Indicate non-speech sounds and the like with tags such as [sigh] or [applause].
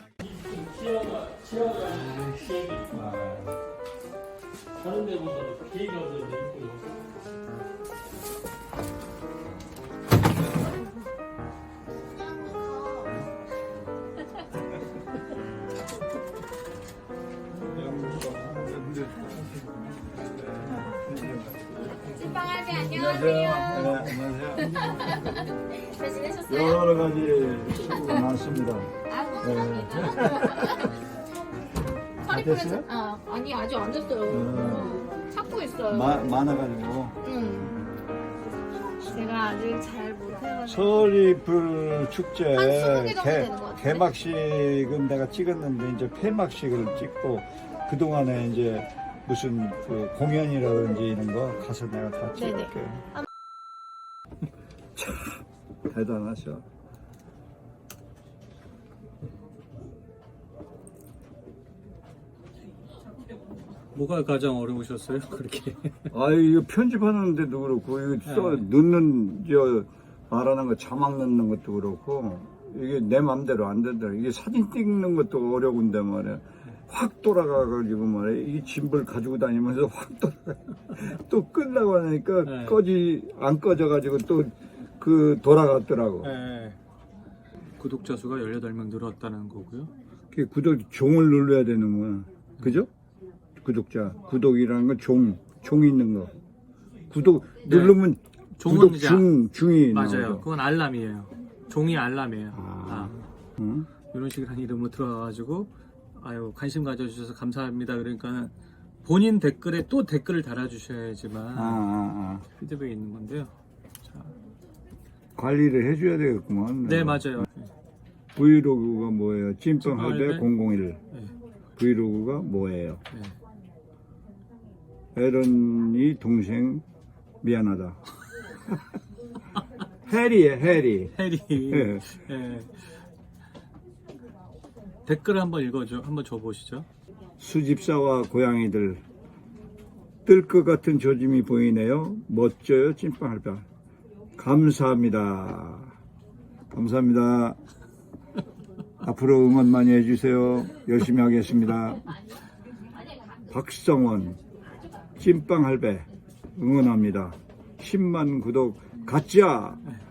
치아가 치아가 있는 시험이 다른 데보다 기회가 더 넓고요. 안녕하세요. 안녕하세요. 잘 지내셨어요? 여러 가지 수고가 많습니다. 아, 감사합니다. 허리 됐어요? 풀어서 아, 아니 아직 안 됐어요. 어, 찾고 있어요. 마, 많아가지고 응. 제가 아직 잘 못해가지고. 서리풀 축제 한개 정도 개, 되는 것 같은데? 개막식은 내가 찍었는데 이제 폐막식을 찍고 그 동안에 이제 무슨 그 공연이라든지 이런 거 가서 내가 다 네네. 찍을게. [laughs] 참 대단하셔. 뭐가 가장 어려우셨어요? 그렇게. 아 이거 편집하는데도 그렇고 이거 써 네. 넣는 저 말하는 거 자막 넣는 것도 그렇고 이게 내 맘대로 안 된다. 이게 사진 찍는 것도 어려운데 말이야. 확 돌아가가지고 말이야. 이 짐을 가지고 다니면서 확 돌아가. 또 끄려고 하니까 네. 꺼지 안 꺼져가지고 또 그 돌아갔더라고. 네. 구독자 수가 18명 늘었다는 거고요. 그 구독 종을 눌러야 되는 거야. 그죠? 구독자 구독이라는 건 종, 종 있는 거. 구독 네. 누르면 종은 구독 이제 중 중이 맞아요. 나오죠. 그건 알람이에요. 종이 알람이에요. 아. 아, 응? 이런 식이라는 이름으로 들어가가지고 아유 관심 가져주셔서 감사합니다. 그러니까 본인 댓글에 또 댓글을 달아주셔야지만 아, 아, 아. 피드백이 있는 건데요. 자, 관리를 해줘야 되겠구만. 네 맞아요. 브이로그가 뭐예요? 찐빵 할배? 001. 네, 브이로그가 뭐예요? 네. 에런이 동생 미안하다. [laughs] 해리에 해리. 해리. 예. 예. 댓글 한번 읽어줘. 한번 줘보시죠. 수집사와 고양이들 뜰 것 같은 조짐이 보이네요. 멋져요, 찐빵 할배. 감사합니다. 감사합니다. [laughs] 앞으로 응원 많이 해주세요. 열심히 하겠습니다. 박성원, 찐빵 할배, 응원합니다. 10만 구독 가짜!